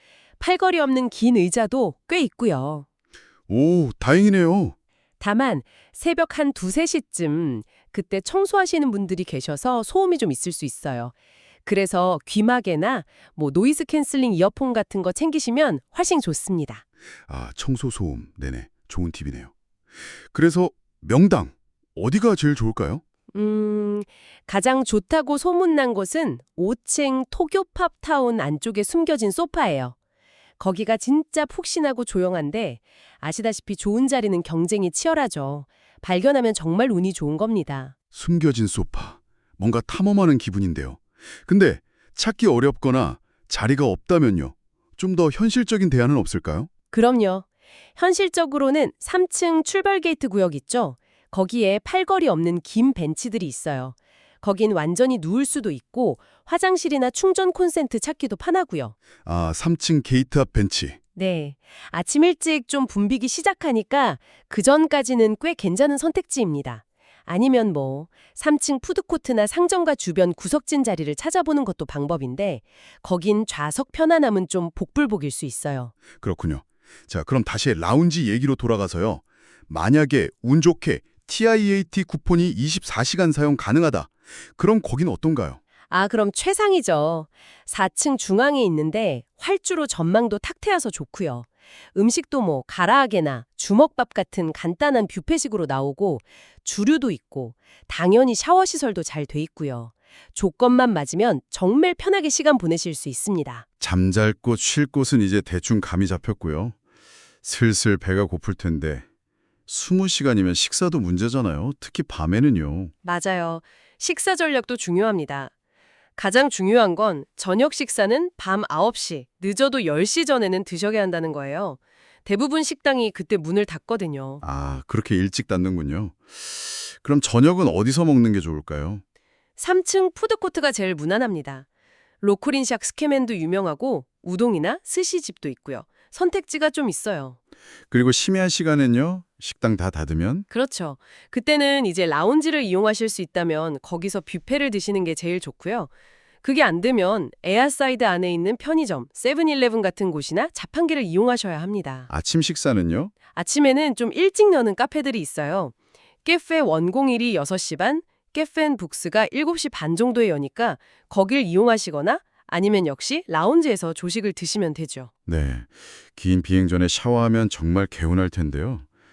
팔걸이 없는 긴 의자도 꽤 있고요. 오, 다행이네요. 다만 새벽 한 두세 시쯤 그때 청소하시는 분들이 계셔서 소음이 좀 있을 수 있어요. 그래서 귀마개나 뭐 노이즈 캔슬링 이어폰 같은 거 챙기시면 훨씬 좋습니다. 아, 청소 소음. 네네. 좋은 팁이네요. 그래서 명당 어디가 제일 좋을까요? 음, 가장 좋다고 소문난 곳은 5층 토교팝 타운 안쪽에 숨겨진 소파예요. 거기가 진짜 푹신하고 조용한데 아시다시피 좋은 자리는 경쟁이 치열하죠. 발견하면 정말 운이 좋은 겁니다. 숨겨진 소파. 뭔가 탐험하는 기분인데요. 근데 찾기 어렵거나 자리가 없다면요. 좀 더 현실적인 대안은 없을까요? 그럼요. 현실적으로는 3층 출발 게이트 구역 있죠? 거기에 팔걸이 없는 긴 벤치들이 있어요. 거긴 완전히 누울 수도 있고 화장실이나 충전 콘센트 찾기도 편하고요. 아, 3층 게이트 앞 벤치. 네. 아침 일찍 좀 붐비기 시작하니까 그 전까지는 꽤 괜찮은 선택지입니다. 아니면 뭐 3층 푸드코트나 상점가 주변 구석진 자리를 찾아보는 것도 방법인데 거긴 좌석 편안함은 좀 복불복일 수 있어요. 그렇군요. 자, 그럼 다시 라운지 얘기로 돌아가서요. 만약에 운 좋게 TIAT 쿠폰이 24시간 사용 가능하다. 그럼 거긴 어떤가요? 아, 그럼 최상이죠. 4층 중앙에 있는데 활주로 전망도 탁 트여서 좋고요. 음식도 뭐 가라아게나 주먹밥 같은 간단한 뷔페식으로 나오고 주류도 있고 당연히 샤워 시설도 잘 돼 있고요. 조건만 맞으면 정말 편하게 시간 보내실 수 있습니다. 잠잘 곳, 쉴 곳은 이제 대충 감이 잡혔고요. 슬슬 배가 고플 텐데 20시간이면 식사도 문제잖아요. 특히 밤에는요. 맞아요. 식사 전략도 중요합니다. 가장 중요한 건 저녁 식사는 밤 9시, 늦어도 10시 전에는 드셔야 한다는 거예요. 대부분 식당이 그때 문을 닫거든요. 아, 그렇게 일찍 닫는군요. 그럼 저녁은 어디서 먹는 게 좋을까요? 3층 푸드코트가 제일 무난합니다. 로콜인샥 스케맨도 유명하고 우동이나 스시집도 있고요. 선택지가 좀 있어요. 그리고 심야 시간엔요? 식당 다 닫으면? 그렇죠. 그때는 이제 라운지를 이용하실 수 있다면 거기서 뷔페를 드시는 게 제일 좋고요. 그게 안 되면 에어사이드 안에 있는 편의점, 세븐일레븐 같은 곳이나 자판기를 이용하셔야 합니다. 아침 식사는요? 아침에는 좀 일찍 여는 카페들이 있어요. 깨페 원공일이 6시 반, 깨페앤 북스가 7시 반 정도에 여니까 거길 이용하시거나 아니면 역시 라운지에서 조식을 드시면 되죠. 네. 긴 비행 전에 샤워하면 정말 개운할 텐데요.